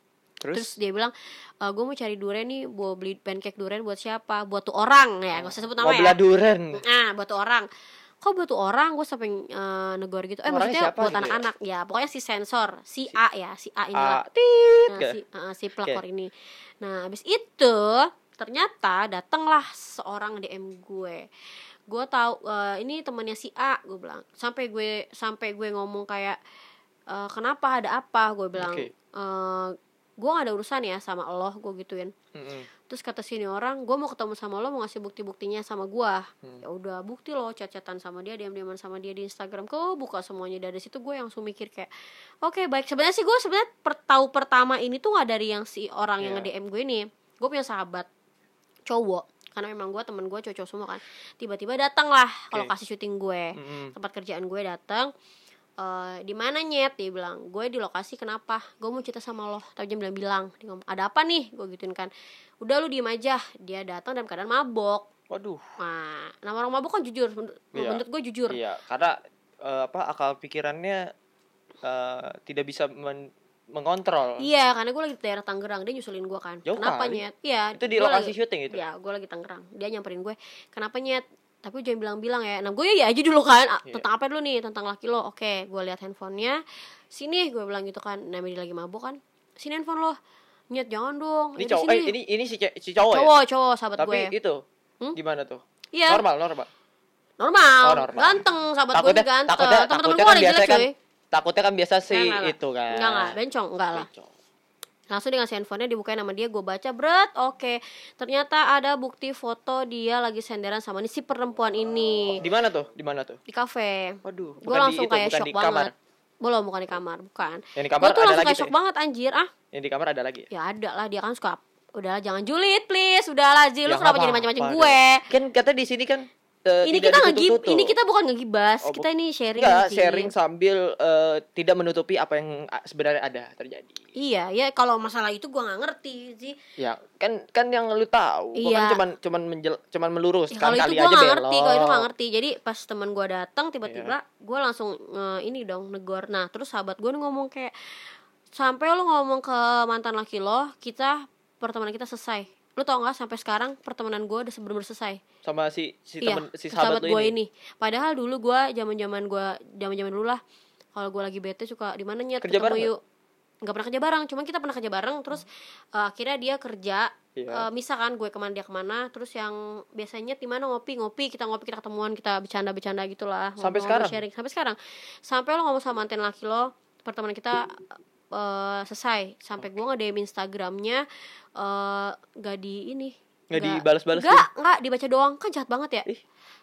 Terus, Terus dia bilang, "Eh, gue mau cari durian nih, mau beli pancake durian buat siapa? Buat tuh orang ya, gak usah sebut mau nama ya. belah duren. Ah, buat tuh orang. kok butuh orang gue sampai eh, negor gitu eh Orangnya maksudnya siapa buat gitu ya? anak-anak ya? pokoknya si sensor si, A ya si A inilah Ah, tit, Nah, gitu. si, uh, si pelakor ini. Nah, habis itu ternyata datanglah seorang DM gue. Gue tahu uh, ini temannya si A, gue bilang. Sampai gue sampai gue ngomong kayak "Eh, kenapa ada apa? Gue bilang Oke. "Eh, gue gak ada urusan ya sama lo, gue gituin. Mm-mm. Terus kata sini orang, gue mau ketemu sama lo, mau ngasih bukti-buktinya sama gue. Hmm. Ya udah bukti lo, chat-chatan sama dia, diam-diaman sama dia di Instagram. Kok buka semuanya dari situ gue langsung mikir kayak, oke baik. Sebenarnya sih gue sebenarnya per tahu pertama ini tuh nggak dari yang si orang yang Iya. nge-DM gue ini. Gue punya sahabat cowok, karena memang gue temen gue cowok semua kan. Tiba-tiba datanglah kalau Oke. kasih syuting gue Mm-mm. tempat kerjaan gue datang eh di mana nyet dia bilang gue di lokasi kenapa gue mau cerita sama lo tapi dia bilang bilang dia ngomong ada apa nih gue gituin kan udah lu diem aja dia datang dalam keadaan mabok Waduh. nah nama orang mabok kan jujur menur- Iya. menurut gue jujur Iya, karena eh, apa akal pikirannya eh, tidak bisa men- mengontrol. iya karena gue lagi di daerah Tangerang dia nyusulin gue kan Jauh kenapa kali. nyet iya Itu di gue lokasi lagi- syuting itu. Iya, gue lagi Tangerang. Dia nyamperin gue, kenapa nyet? Tapi jangan bilang-bilang ya. Nah, gue ya aja dulu kan. "Ah, Iya. Tentang apa dulu nih? Tentang laki lo. Oke, gue lihat handphonenya. Sini, gue bilang gitu kan. Namanya dia lagi mabuk kan. Sini handphone lo. Nyet, jangan dong. Ini Yaudah, cowok eh, Oh, ya sini." ini ini si, ce- si cowok, ya. cowok, cowok, sahabat Tapi gue. itu Hmm? gimana tuh? Iya, normal. Normal, normal. Oh, normal. Ganteng, sahabat gue Takutnya ini ganteng. takutnya Temen-temen takutnya gue kan ada biasa jelek, kan. cuy. Takutnya kan biasa si Enggak, enggak. itu kan. Enggak, enggak. Bencong, enggak lah. Cowok. langsung dengan handphonenya dibukain sama dia gue baca bret oke ternyata ada bukti foto dia lagi senderan sama ini si perempuan ini Oh, Di mana tuh? Di mana tuh? di kafe Waduh, gue langsung kayak bukan shock di kamar. banget belum bukan di kamar bukan Yang di gue kamar tuh ada langsung lagi. kayak tuh shock ya? banget anjir ah Yang di kamar ada lagi. ya? ya ada lah dia kan suka udahlah jangan julid please udahlah Ji Iya, lu Ya, kenapa nggak jadi macam-macam apa-apa gue dong. Kan kata di sini kan eh, ini tidak kita ngegib ditutup-tutup. ini kita bukan ngegibas Oh, bu- kita ini sharing Enggak, sih. sharing sambil eh, tidak menutupi apa yang a- sebenarnya ada terjadi. iya ya kalau masalah itu gue nggak ngerti sih Ya, kan kan yang lu tahu, bukan Iya. cuman cuman menjel, cuman melurus Ya, kan kalau itu kali gue aja gak belok. Iya. ngerti, kalau itu gak ngerti. Jadi pas temen gue datang tiba-tiba gue langsung eh, ini dong negor. Nah terus sahabat gue ngomong kayak sampai lo ngomong ke mantan laki lo, kita pertemanan kita selesai. Lo tau gak sampai sekarang pertemanan gue udah sebelum selesai. Sama si si temen si ke sahabat, lu gue ini. Iya, ini. Padahal dulu gue zaman-zaman gue zaman-zaman dulu lah kalau gue lagi bete suka di mana nyet Kerja bareng nggak? yuk. Gak pernah kerja bareng, cuman kita pernah kerja bareng terus eh, akhirnya dia kerja Iya. Eh, misal kan gue kemana dia kemana terus yang biasanya di mana ngopi ngopi kita ngopi kita ketemuan kita bercanda bercanda gitulah Ngobrol-ngobrol, Sampai sekarang? sharing sampai sekarang sampai lo ngomong sama mantan laki lo pertemanan kita eh, selesai sampai gue nggak DM Instagramnya eh, nggak di ini Nggak nggak- dibalas-balas nggak nggak dibaca doang kan jahat banget ya Ih.